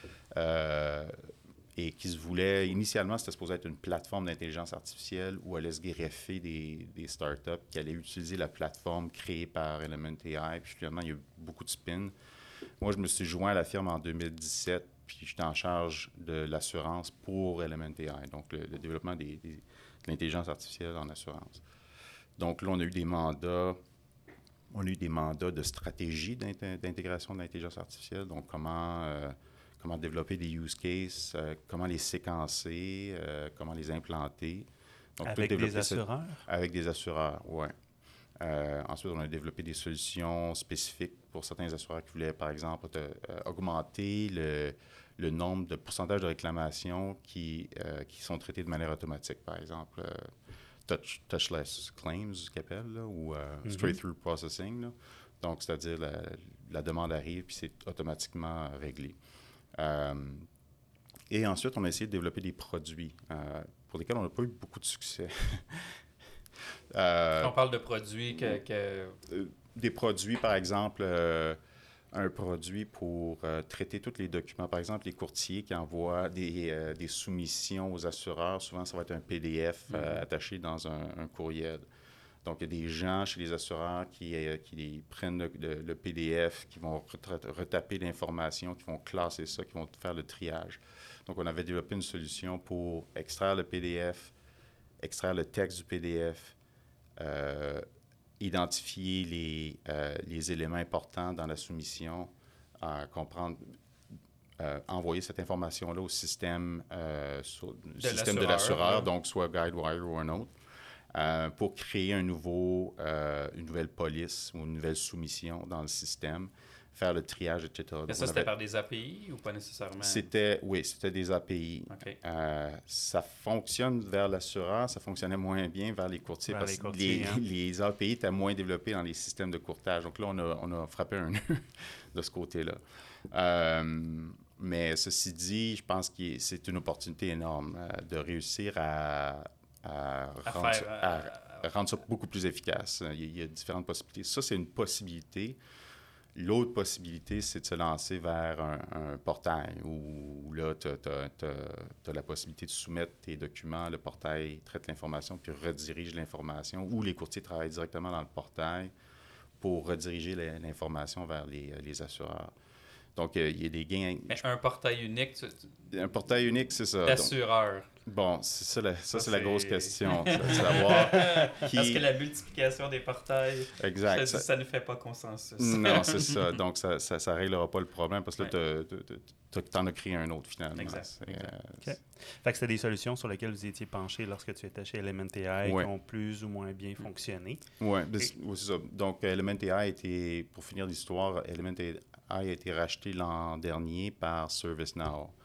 et qui se voulait, initialement, c'était supposé être une plateforme d'intelligence artificielle où allait se greffer des, des startups qui allaient utiliser la plateforme créée par Element AI. Puis finalement, il y a eu beaucoup de spin. Moi, je me suis joint à la firme en 2017, puis j'étais en charge de l'assurance pour Element AI, donc le, développement des- de l'intelligence artificielle en assurance. Donc là, on a eu des mandats on a eu des mandats de stratégie d'int- d'intégration de l'intelligence artificielle, donc comment, euh, comment développer des use cases, euh, comment les séquencer, euh, comment les implanter. Donc, Avec des assureurs? avec des assureurs, oui. ensuite, on a développé des solutions spécifiques pour certains assureurs qui voulaient, par exemple, te- euh, augmenter le, le nombre de pourcentages de réclamations qui, euh, qui sont traitées de manière automatique, par exemple. euh, touch- touchless claims, qu'ils appellent, ou euh, Mhm. straight-through processing. là. Donc, c'est-à-dire la, la demande arrive puis c'est automatiquement réglé. Euh, et ensuite, on a essayé de développer des produits euh, pour lesquels on n'a pas eu beaucoup de succès. Euh, On parle de produits que... que- des produits, par exemple, un produit pour euh, traiter tous les documents. Par exemple, les courtiers qui envoient des, euh, des soumissions aux assureurs, souvent, ça va être un PDF euh, Mhm. attaché dans un, un courriel. Donc, il y a des gens chez les assureurs qui, euh, qui prennent le, le- le PDF, qui vont retaper l'information, qui vont classer ça, qui vont faire le triage. Donc, on avait développé une solution pour extraire le PDF, extraire le texte du PDF, euh, identifier les, euh, les éléments importants dans la soumission, comprendre, euh, envoyer cette information-là au système, euh, sur- le système de l'assureur, l'assureur, ouais. donc soit GuideWire ou un autre, euh, pour créer un nouveau, euh, une nouvelle police ou une nouvelle soumission dans le système, faire le triage, etc. Mais ça, c'était avait- par des API ou pas nécessairement? C'était, oui, c'était des API. OK. Euh, ça fonctionne vers l'assureur, ça fonctionnait moins bien vers les courtiers Vers parce que les, hein. les API étaient moins développés dans les systèmes de courtage. Donc là, on a, on a frappé un nœud de ce côté-là. Euh, mais ceci dit, je pense que c'est une opportunité énorme euh, de réussir à, à À rendre, faire, ça, à rendre ça beaucoup plus efficace. Il y a, il y a différentes possibilités. Ça, c'est une possibilité. L'autre possibilité, c'est de se lancer vers un, un portail où, là, tu as, la possibilité de soumettre tes documents, le portail traite l'information puis redirige l'information, ou les courtiers travaillent directement dans le portail pour rediriger l'information vers les, les assureurs. Donc, euh, il y a des gains. Mais un portail unique tu- Un portail unique, c'est ça. D'assureur. Bon, c'est ça, la- ça, Ça, c'est la grosse question. de savoir qui... Parce que la multiplication des portails, Exact. ça, ça- ça ne fait pas consensus. Non, c'est ça. Donc, ça ne ça, ça réglera pas le problème parce que Ouais. là, tu en as créé un autre finalement. Exact, exact. euh. Fait que c'était des solutions sur lesquelles vous étiez penché lorsque tu étais chez Element AI Ouais. qui ont plus ou moins bien fonctionné. Ouais, ben, c'est ça. Donc, Element AI a été, pour finir l'histoire, Element AI a été racheté l'an dernier par ServiceNow.